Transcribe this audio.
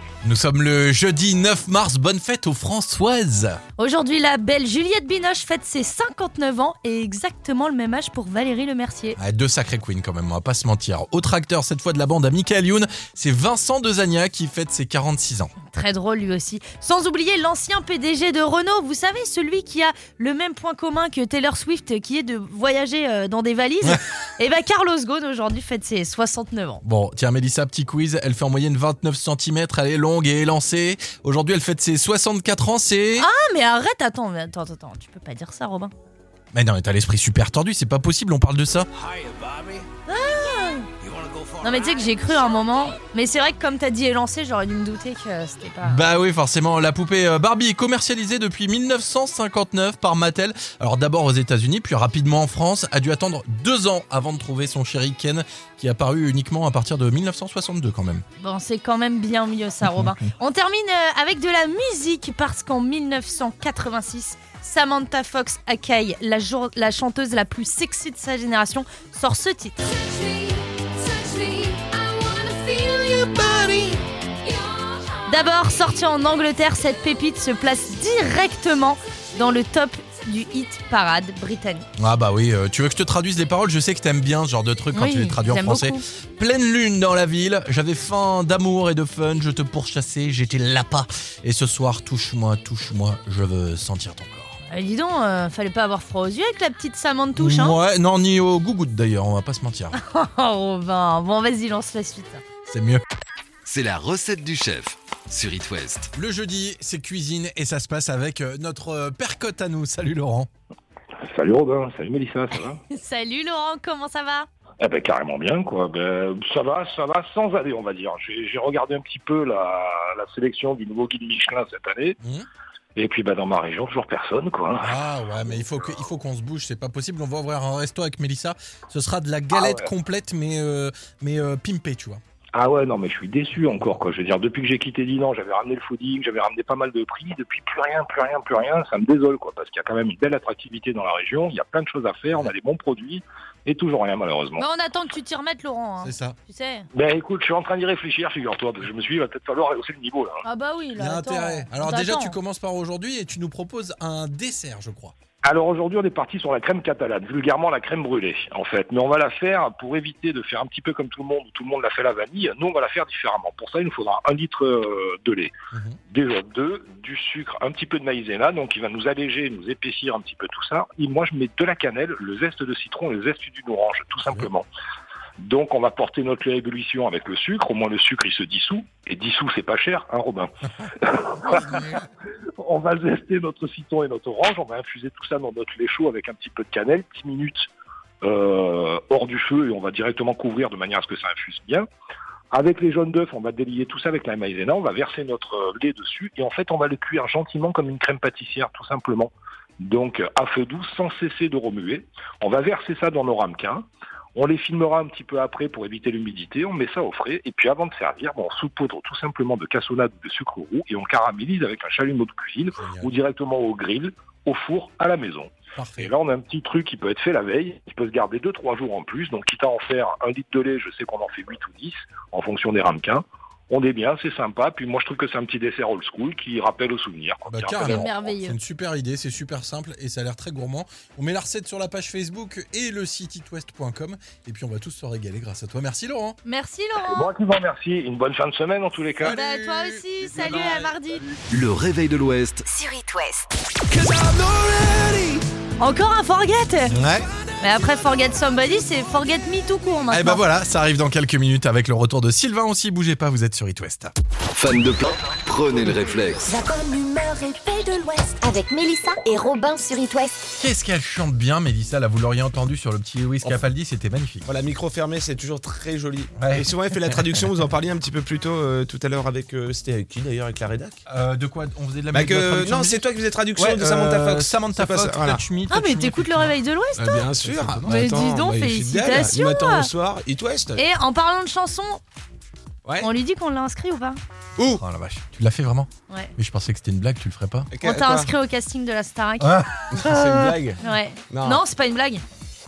Nous sommes le jeudi 9 mars. Bonne fête aux Françoises. Aujourd'hui, la belle Juliette Binoche fête ses 59 ans et exactement le même âge pour Valérie Lemercier. Ah, deux sacrés queens quand même, on va pas se mentir. Autre acteur, cette fois de la bande à Michael Youn, c'est Vincent Dezagna qui fête ses 46 ans. Très drôle lui aussi. Sans oublier l'ancien PDG de Renault, vous savez, celui qui a le même point commun que Taylor Swift, qui est de voyager euh, dans des valises. et bien, Carlos Ghosn aujourd'hui fête ses 69 ans. Bon, tiens Mélissa, petit quiz, elle fait en moyenne 29 cm, elle est longue et élancée. Aujourd'hui, elle fête ses 64 ans, c'est... Ah, mais arrête, attends, mais attends, attends, tu peux pas dire ça, Robin. Mais non, mais t'as l'esprit super tordu, c'est pas possible, on parle de ça. Non, mais tu sais que j'ai cru un moment, mais c'est vrai que comme t'as dit élancé, j'aurais dû me douter que c'était pas. Bah oui, forcément, la poupée euh, Barbie est commercialisée depuis 1959 par Mattel. Alors d'abord aux États-Unis, puis rapidement en France, a dû attendre deux ans avant de trouver son chéri Ken, qui est apparu uniquement à partir de 1962 quand même. Bon, c'est quand même bien mieux ça, Robin. On termine euh, avec de la musique parce qu'en 1986, Samantha Fox Akai, la, jour- la chanteuse la plus sexy de sa génération, sort ce titre. D'abord sortie en Angleterre, cette pépite se place directement dans le top du hit parade britannique. Ah bah oui, euh, tu veux que je te traduise les paroles Je sais que t'aimes bien ce genre de truc quand Oui, tu les traduis en j'aime français. beaucoup. Pleine lune dans la ville, j'avais faim d'amour et de fun, je te pourchassais, j'étais lapin. Et ce soir, touche-moi, touche-moi, je veux sentir ton corps. Euh, dis donc, euh, fallait pas avoir froid aux yeux avec la petite Samantha touche, hein Ouais, non, ni au gougoute d'ailleurs, on va pas se mentir. Oh Robin, bon vas-y, lance la suite. C'est mieux. C'est la recette du chef sur It West. Le jeudi, c'est cuisine et ça se passe avec euh, notre euh, percote à nous. Salut Laurent. Salut Robin, salut Mélissa, ça va Salut Laurent, comment ça va Eh ben carrément bien quoi. Ben, ça va, ça va sans aller on va dire. J'ai j'ai regardé un petit peu la, la sélection du nouveau guide Michelin cette année. Mhm. Et puis ben, dans ma région toujours personne quoi. Ah ouais, mais il faut que- il faut qu'on se bouge, c'est pas possible. On va ouvrir un resto avec Mélissa. Ce sera de la galette Ah ouais. complète, mais, euh, mais euh, pimpée, tu vois. Ah ouais, non, mais je suis déçu encore, quoi. Je veux dire, depuis que j'ai quitté Dinan, j'avais ramené le fooding, j'avais ramené pas mal de prix. Depuis, plus rien, plus rien, plus rien. Ça me désole, quoi, parce qu'il y a quand même une belle attractivité dans la région. Il y a plein de choses à faire. On a des bons produits et toujours rien, malheureusement. Bah, on attend que tu t'y remettes, Laurent. hein. C'est ça. Tu sais Ben écoute, je suis en train d'y réfléchir, figure-toi, parce que je me suis dit, il va peut-être falloir hausser le niveau, là. hein. Ah bah oui, Il y là. a attends, intérêt. on Alors déjà, t'attend. tu commences par aujourd'hui et tu nous proposes un dessert, je crois. Alors aujourd'hui, on est parti sur la crème catalane, vulgairement la crème brûlée, en fait. Mais on va la faire pour éviter de faire un petit peu comme tout le monde, où tout le monde l'a fait la vanille. Nous, on va la faire différemment. Pour ça, il nous faudra un litre euh, de lait, Mhm. déjà deux, du sucre, un petit peu de maïzena, donc il va nous alléger, nous épaissir un petit peu tout ça. Et moi, je mets de la cannelle, le zeste de citron et le zeste d'une orange, tout simplement. Donc, on va porter notre lait à ébullition avec le sucre. Au moins, le sucre, il se dissout. Et dissout, c'est pas cher, hein, Robin Ah. on va zester notre citron et notre orange, on va infuser tout ça dans notre lait chaud avec un petit peu de cannelle, 10 minutes euh, hors du feu et on va directement couvrir de manière à ce que ça infuse bien. Avec les jaunes d'œufs, on va délier tout ça avec la maïzena, on va verser notre euh, lait dessus et en fait on va le cuire gentiment comme une crème pâtissière tout simplement. Donc euh, à feu doux, sans cesser de remuer. On va verser ça dans nos ramequins. On les filmera un petit peu après pour éviter l'humidité, on met ça au frais, et puis avant de servir, bon, on saupoudre tout simplement de cassonade ou de sucre roux, et on caramélise avec un chalumeau de cuisine, Génial. ou directement au grill, au four, à la maison. Et Parfait. là, on a un petit truc qui peut être fait la veille, qui peut se garder 2-3 jours en plus. Donc, quitte à en faire un litre de lait, je sais qu'on en fait 8 ou 10 en fonction des ramequins. On est bien, c'est sympa. Puis moi, je trouve que c'est un petit dessert old school qui rappelle aux souvenirs. quoi, Bah, qui carrément. rappelle aux- C'est merveilleux. C'est une super idée, c'est super simple et ça a l'air très gourmand. On met la recette sur la page Facebook et le site itwest.com et puis on va tous se régaler grâce à toi. Merci Laurent. Merci, C'est Laurent. moi qui vous remercie. Une bonne fin de semaine en tous les cas. Bah, toi aussi. Salut, à mardi. Le réveil de l'Ouest sur It West. Encore un forget Ouais. Mais après Forget Somebody, c'est Forget Me tout court maintenant. Et bah voilà, ça arrive dans quelques minutes avec le retour de Sylvain aussi. Bougez pas, vous êtes sur itwest. Fan de pain, prenez le réflexe. La bonne humeur et paix de l'Ouest avec Mélissa et Robin sur It West. Qu'est-ce qu'elle chante bien, Mélissa Là, vous l'auriez entendu sur le petit Louis Capaldi, c'était magnifique. Voilà, micro fermé, c'est toujours très joli. Ouais. Et souvent, elle fait la traduction, vous en parliez un petit peu plus tôt euh, tout à l'heure avec. euh, C'était avec qui d'ailleurs Avec la rédac Euh, de quoi On faisait de la Bah, musique de la que- traduction Non, de c'est toi qui faisais traduction musique de Ouais, Samantha euh, Fox. Samantha C'est pas Fox, ça, voilà. Touch Me, Ah, Touch mais Me, t'écoutes Touch le Me. réveil de l'Ouest Ah, bien sûr. c'est étonnant. Mais Attends, dis donc, bah, il est fidèle. félicitations. Il m'attend le soir. It West. Et en parlant de chansons, Ouais. on lui dit qu'on l'a inscrit ou pas Où Oh la vache, tu l'as fait vraiment Ouais. Mais je pensais que c'était une blague, tu le ferais pas Ok, On t'a quoi inscrit au casting de la Starac. Ah. C'est une blague. Ouais. Non, c'est pas une blague.